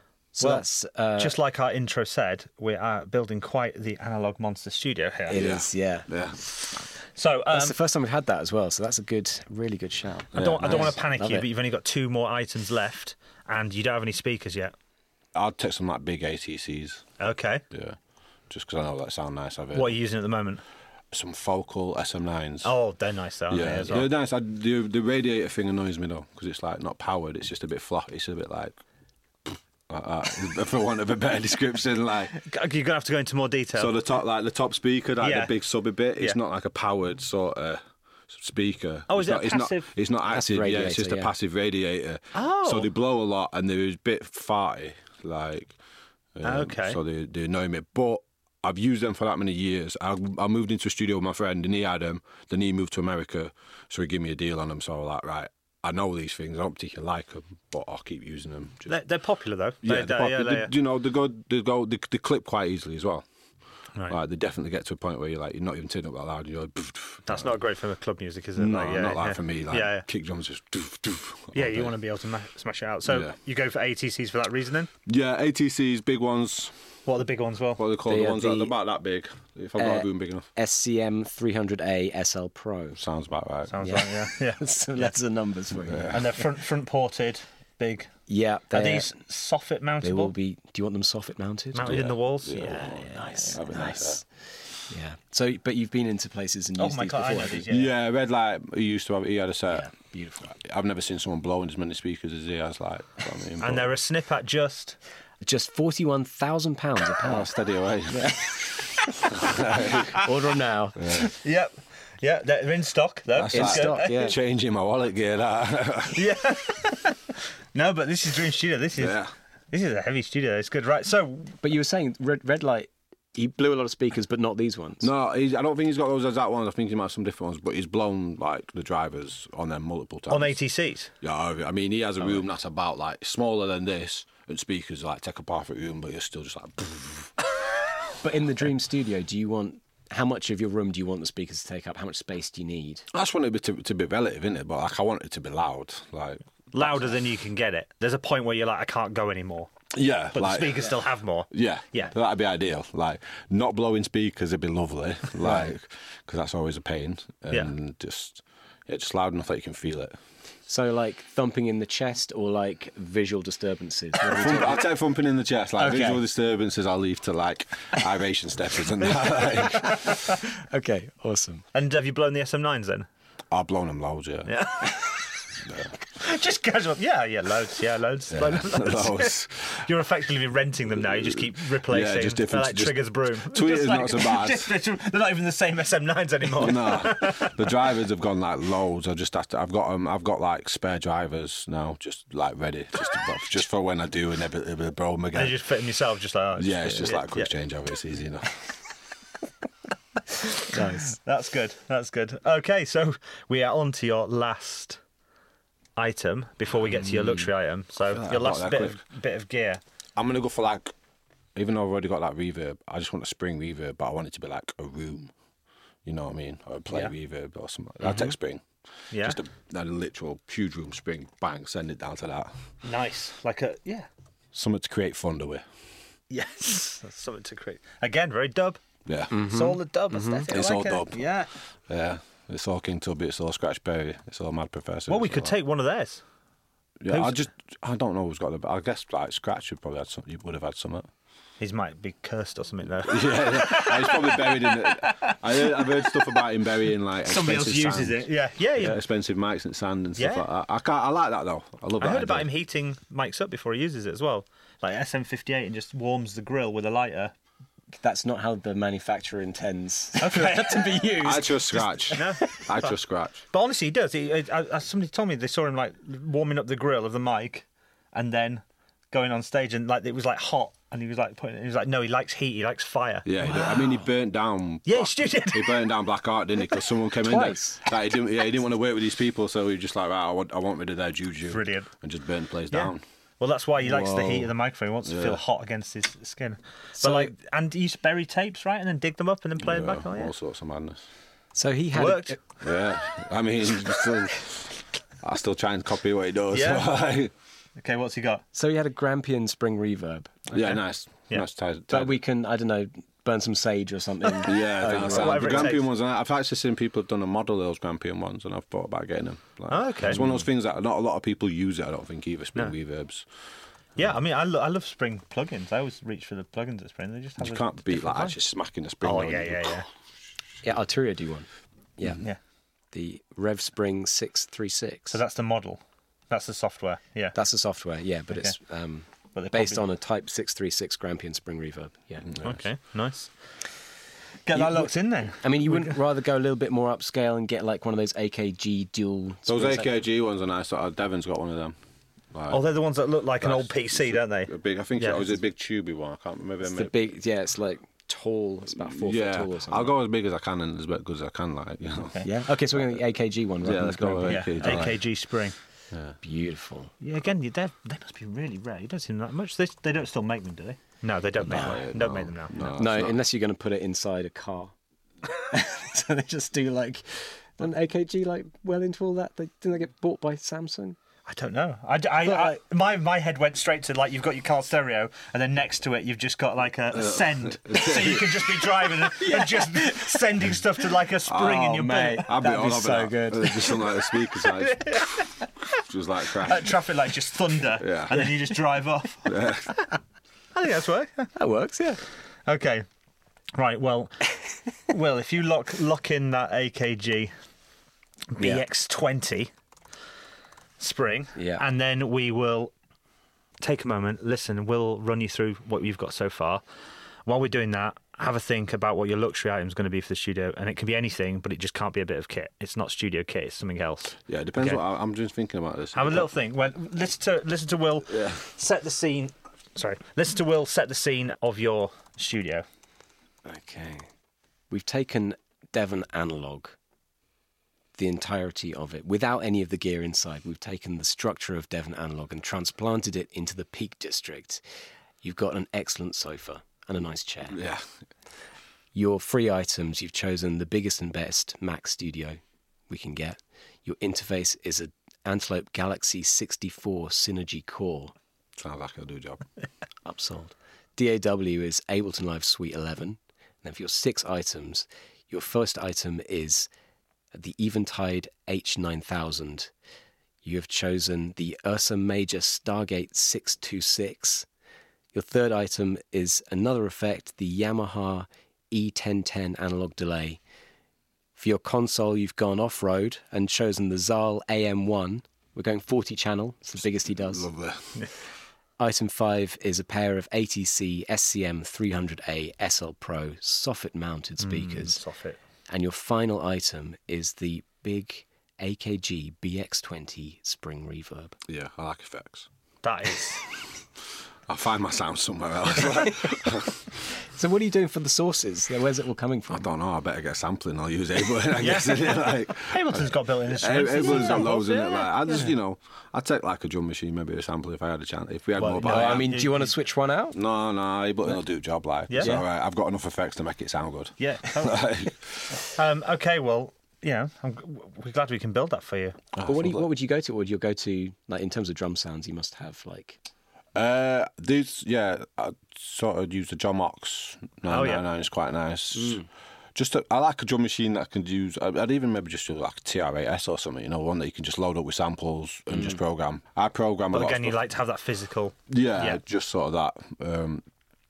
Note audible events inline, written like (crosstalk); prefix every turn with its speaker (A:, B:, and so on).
A: So
B: Well,
A: that's uh,
B: Just like our intro said, we are building quite the analog monster studio here.
A: it is. Yeah,
C: Yeah,
B: So um,
A: that's the first time we've had that as well. So that's a good, really good shout.
B: I don't, I don't want
A: nice.
B: to panic
A: Love
B: you,
A: it.
B: but you've only got two more items left, and you don't have any speakers yet.
C: I'll take some like big ATCs.
B: Okay.
C: Yeah. Just because I know that sound nice, I've heard
B: What are you using at the moment?
C: some focal SM9s.
B: Oh, they're nice though. Aren't they,
C: Yeah,
B: as well?
C: they're nice. I, the, the radiator thing annoys me though because it's like not powered. It's just a bit fluffy. It's a bit like, (laughs) like that, for want of a better description. Like
B: You're gonna have to go into more detail.
C: so, the top like the top speaker, like
B: Yeah.
C: the big subby bit. It's
B: Yeah.
C: not like a powered sort of speaker.
B: Oh, is
C: it's
B: it a
C: not, it's
B: passive-
C: Not, it's not active. Yeah, it's
A: radiator,
C: just a
A: yeah.
C: passive radiator.
B: Oh.
C: So they blow a lot and they're a bit farty. Like, um,
B: Okay.
C: So they, they annoy me. But I've used them for that many years. I, I moved into a studio with my friend and he had them. Then he moved to America. So he gave me a deal on them. So I was like, right, I know these things. I don't particularly like them, but I'll keep using them. Just,
B: They're, they're popular though. They-
C: yeah, they're
B: they-
C: pop-
B: yeah,
C: they-
B: they-
C: you know, they go, they go, they, they clip quite easily as well.
B: Right.
C: Like, they definitely get to a point where you're like, you're not even turning up that loud. And you're like,
B: That's not great for club music, is it?
C: no,
B: Like, yeah,
C: not like
B: yeah.
C: for me. Like
B: yeah, yeah.
C: kick drums, just doof, doof.
B: Yeah, you want to be able to ma- smash it out. So
C: Yeah.
B: you go for ATCs for that reason then?
C: Yeah, ATCs, big ones.
B: What are the big ones? Well,
C: What are they called?
A: They
C: the
A: are
C: ones that
A: the-
C: are about that big. If I've
A: Uh,
C: got a boom big enough,
A: SCM 300A SL Pro.
C: sounds about right.
B: sounds
A: yeah.
B: like, yeah. yeah.
A: (laughs) so that's the numbers for you. Yeah,
B: And they're front, front ported, big. Are
A: they're-
B: these
C: uh,
B: soffit mountable?
A: They will be. Do you want them soffit mounted?
B: mounted Oh, in the walls? Yeah.
A: Nice,
C: That'd be
A: nice.
C: nice,
A: Yeah. So, but you've been into places and
B: Oh
A: used
B: my
A: these
B: god, I
A: before.
B: know
A: haven't
B: these.
A: you?
B: Yeah.
C: Yeah, Red Light. He used to have. He had a set.
A: Yeah, Beautiful.
C: I've never seen someone blowing as many speakers as he has. Like, you know what I
B: (laughs)
C: mean,
B: And they're a snip at just.
A: Just forty-one thousand pounds a
B: (laughs)
C: but- Oh,
A: pound. (laughs)
C: steady away.
A: Order them now.
B: Yep. Yeah, they're in stock though.
C: That's
A: In
C: like
A: stock. Yeah.
C: Changing my wallet gear. That. (laughs)
B: Yeah. (laughs) no, but this is Dream Studio. This is
C: yeah.
B: this is a heavy studio. It's good, right? So
A: But you were saying red, red light. He blew a lot of speakers, but not these ones.
C: No, he's, I don't think he's got those exact ones. I think he might have some different ones, but he's blown like the drivers on them multiple times.
B: on ATCs,
C: Yeah, I I mean, he has a room that's about like smaller than this, and speakers like take up half a room, but you're still just like.
A: But in the dream studio, do you want? How much of your room do you want the speakers to take up? How much space do you need?
C: That's wanted it to, to be relative, isn't it? But like, I want it to be loud. Like,
B: louder than you can get it. There's a point where you're like, I can't go anymore,
C: yeah,
B: but
C: like,
B: the speakers still have more.
C: Yeah,
B: Yeah.
C: that'd be ideal. Like, not blowing speakers would be (laughs) lovely. Like, because that's always a pain. And
B: Yeah.
C: just, yeah, just loud enough that you can feel it.
A: So, like thumping in the chest or like visual (laughs) disturbances? What are we
C: Thump, I'll take thumping in the chest. Like,
A: Okay.
C: visual disturbances, I'll leave to like iration steppers and (laughs) that. Like,
A: talking- okay, awesome.
B: And have you blown the SM9s then?
C: I've blown them loads, yeah.
B: Yeah. (laughs) just casual. Yeah, yeah, loads. Yeah, loads. loads, loads.
C: (laughs) Loads.
B: You're effectively renting them now. You just keep replacing.
C: Yeah, just different-
B: They're like
C: just-
B: Trigger's
C: (laughs)
B: broom.
C: Tweeter's
B: Just like-
C: not so
B: (laughs)
C: bad.
B: just- they're not even the same SM9s anymore.
C: (laughs) no, the drivers have gone like loads. I just have to, I've got 'em- I've got like spare drivers now, just like ready, just to- just for when I do and they'll be blow 'em
B: And (laughs)
C: again.
B: you just fit them yourself, just like oh,
C: yeah, it's just
B: yeah,
C: like a quick
B: yeah.
C: change over. It's easy enough.
A: Nice.
B: That's good. That's good. Okay, so we are on to your last item before we get to your luxury item. So
C: Hmm. like
B: your
C: I've got
B: last
C: that
B: bit of, bit of gear.
C: I'm gonna go for like, even though I've already got that reverb, I just want a spring reverb, but I want it to be like a room. You know what I mean? Or a play
B: Yeah. Mm-hmm.
C: reverb or something. I'll take spring.
B: Yeah.
C: Just a, a literal huge room spring, bang, send it down to that.
B: Nice. Like a yeah.
C: Something to create thunder with.
B: Yes. (laughs) That's something to create. Again, very dub.
C: Yeah.
B: It's all the dub aesthetic. I
C: Hmm. Mm-hmm. It's all
B: like it.
C: dub.
B: Yeah.
C: Yeah. It's all King Tubby, it's all Scratch Perry, it's all Mad Professor.
B: Well, we
C: it's
B: could
C: all-
B: take one of theirs.
C: Yeah, I
B: Who's-
C: just I don't know who's got the. I guess like Scratch would probably had some. You would have had some. of it.
B: His might be cursed or something though.
C: yeah, yeah. he's probably buried in. it. I heard, I've heard stuff about him burying
B: (laughs)
C: like
B: Somebody else
C: expensive
B: uses it.
C: sand.
B: Yeah. Yeah.
C: Yeah,
B: yeah.
C: expensive mics and sand and stuff
B: Yeah.
C: like that. I can't, I like that though. I love.
B: I
C: that
B: heard about him
C: idea.
B: heating mics up before he uses it as well. Like SM58 and just warms the grill with a lighter.
A: (laughs) That's not how the manufacturer (laughs) intends
B: Okay.
A: to be used.
C: I trust Scratch. I trust Scratch.
B: But honestly, he does. He, I, I, somebody told me they saw him like warming up the grill of the mic, and then going on stage and like it was like hot, and he was like putting. He was like, no, he likes heat. He likes fire.
C: Yeah, he did. I mean, he burnt down.
B: (laughs) Yeah, he did.
C: He burnt down Black Art, didn't he? Because someone came
A: Twice.
C: in there. Like, he didn't, yeah, he didn't want to work with these people, so he was just like, right, I want, I want rid of their juju.
B: Brilliant.
C: And just burn plays
B: Yeah.
C: down.
B: Well, that's why he likes the heat of the microphone. He wants to feel hot against his skin. but like, and he used to bury tapes, right, and then dig them up and then play them back. Oh,
C: Yeah,
B: yeah.
C: all sorts of madness.
A: (laughs) So he had
B: Worked.
C: Yeah, I mean, (laughs) still, I still try and copy what he does. (laughs)
B: Yeah.
C: Yeah,
B: Okay, what's he got?
A: so he had a Grampian spring reverb.
C: yeah nice.
B: Yeah.
C: Nice tie. tie-
A: But we can, I don't know, burn some sage or (laughs) something.
C: yeah,
A: over
C: down
A: it.
C: south.
B: Oh, Whatever
C: the
B: it
C: Grampian
B: takes.
C: ones. and I- I've actually seen people have done a model of those Grampian ones, and I've thought about getting them. Like,
B: Oh, okay.
C: It's one of those things that not a lot of people use. It, I don't think either. Spring reverbs.
B: Yeah, I mean, I, lo- I love Spring plugins. I always reach for the plugins at Spring. They just have
C: You
B: a
C: can't beat like
B: different vibe.
C: actually smacking a spring.
B: Oh
C: on
B: yeah,
C: it.
B: yeah, yeah,
A: Yeah, Arturia do one. Yeah.
B: yeah.
A: The Rev Spring 636.
B: So that's the model. That's the software. Yeah.
A: That's the software, yeah, but it's um,
B: But they
A: based
B: probably-
A: on a Type 636 Grampian spring reverb. Yeah.
B: Okay, nice. Get that locked in then.
A: I mean, you wouldn't rather go a little bit more upscale and get like one of those AKG dual.
C: Those
A: springs?
C: AKG ones are nice. Uh, Devon's got one of them. Like,
B: Oh, they're the ones that look like an
C: that's-
B: old PC, don't they?
C: A big, I think
B: Yeah,
C: it was a
B: it's-
C: big tubey one. I can't remember.
A: It's
C: I
A: the
C: made-
A: big, yeah, it's like tall. It's about four
C: yeah,
A: foot tall or something.
C: I'll go as big as I can and as big as I can. Like, you know.
A: Yeah. Okay, so we're going to the AKG one, right?
C: Yeah, let's go with
B: Yeah,
C: AKG.
B: AKG Spring.
A: Beautiful.
B: Yeah, again, you- they're- they must be really rare. You don't see them that much. They, they don't still make them, do they? No, they don't make them. Don't make them now.
C: No,
A: no,
C: it's not-
A: unless you're going to put it inside a car. (laughs) so they just do like an AKG like well into all that. They didn't they get bought by Samsung?
B: I don't know. I, I-
A: But,
B: I-
A: like-
B: my my head went straight to like you've got your car stereo, and then next to it you've just got like
A: Uh,
B: a, a
A: (laughs)
B: send, so you can just be driving and, and just sending stuff to like a spring in
A: Oh,
B: your
A: mate.
B: boot.
C: I'd
A: That'd be
C: all over
A: so good.
C: There's just something like
B: (laughs)
C: the speakers, like, just like
B: At
C: crash.
B: traffic light, just thunder,
C: Yeah.
B: and then you just drive off. (laughs) I think that's right.
A: That works, yeah.
B: Okay, right. Well, (laughs) well, if you lock lock in that AKG BX20 spring,
A: Yeah.
B: and then we will take a moment, listen. We'll run you through what you've got so far. While we're doing that, have a think about what your luxury item is going to be for the studio, and it can be anything, but it just can't be a bit of kit. It's not studio kit; it's something else.
C: Yeah, it depends
B: Okay.
C: what I, I'm just thinking about this.
B: Have a little thing. When listen to listen to Will set the scene. Sorry, listen to Will set the scene of your studio.
A: Okay. We've taken Devon analog, the entirety of it, without any of the gear inside. We've taken the structure of Devon analog and transplanted it into the Peak District. You've got an excellent sofa and a nice chair.
C: (laughs) Yeah.
A: Your free items, you've chosen the biggest and best Mac Studio we can get. Your interface is a Antelope Galaxy 64 Synergy Core
C: Sounds like I'll do
B: (laughs)
C: a job.
A: upsold. DAW is Ableton Live Suite 11. And for your six items, your first item is the Eventide H9000. You have chosen the Ursa Major Stargate 626. Your third item is another effect, the Yamaha E1010 analog delay. For your console, you've gone off road and chosen the Zal AM1. We're going 40 channel, it's the biggest he does.
C: Lovely.
A: Item five is a pair of ATC SCM 300A SL Pro soffit mounted speakers.
B: Soffit.
A: And your final item is the big AKG BX20 spring reverb.
C: Yeah, I like effects.
B: That is.
C: I'll find my sound somewhere else. (laughs)
A: So, what are you doing for the sources? Where's it all coming (laughs)
C: I
A: from?
C: don't know. I better get sampling. I'll use Ableton. I (laughs) guess. isn't
B: (laughs)
C: it? like,
B: (laughs) Hamilton's got built in his
C: Ab- Ableton's got loads in it. Like, I just, you know, I'd take like a drum machine, maybe a sample if I had a chance. If we had
B: Well,
C: more,
B: no,
C: but
A: I
B: yeah.
A: mean, do you want to switch one out?
C: no, no, Ableton'll do a job. Like,
B: Yeah.
C: yeah.
B: Yeah.
C: all right. I've got enough effects to make it sound good. (laughs)
B: Yeah. totally. um, okay, well, you know, I'm, we're glad we can build that for you.
A: but what, do you, what would you go to? Or would you go to, like, in terms of drum sounds, you must have, like,
C: Uh, these, yeah, I sort of use the John Ox
B: Oh,
C: 999. It's quite nice.
B: Mm.
C: Just, a, I like a drum machine that I can use. I- I'd even maybe just do like a TR8S or something, you know, one that you can just load up with samples and just program. I program a
B: But
C: lot.
B: again,
C: of
B: you
C: stuff.
B: Mm. like to have that physical.
C: yeah,
B: yeah.
C: just sort of that. Um,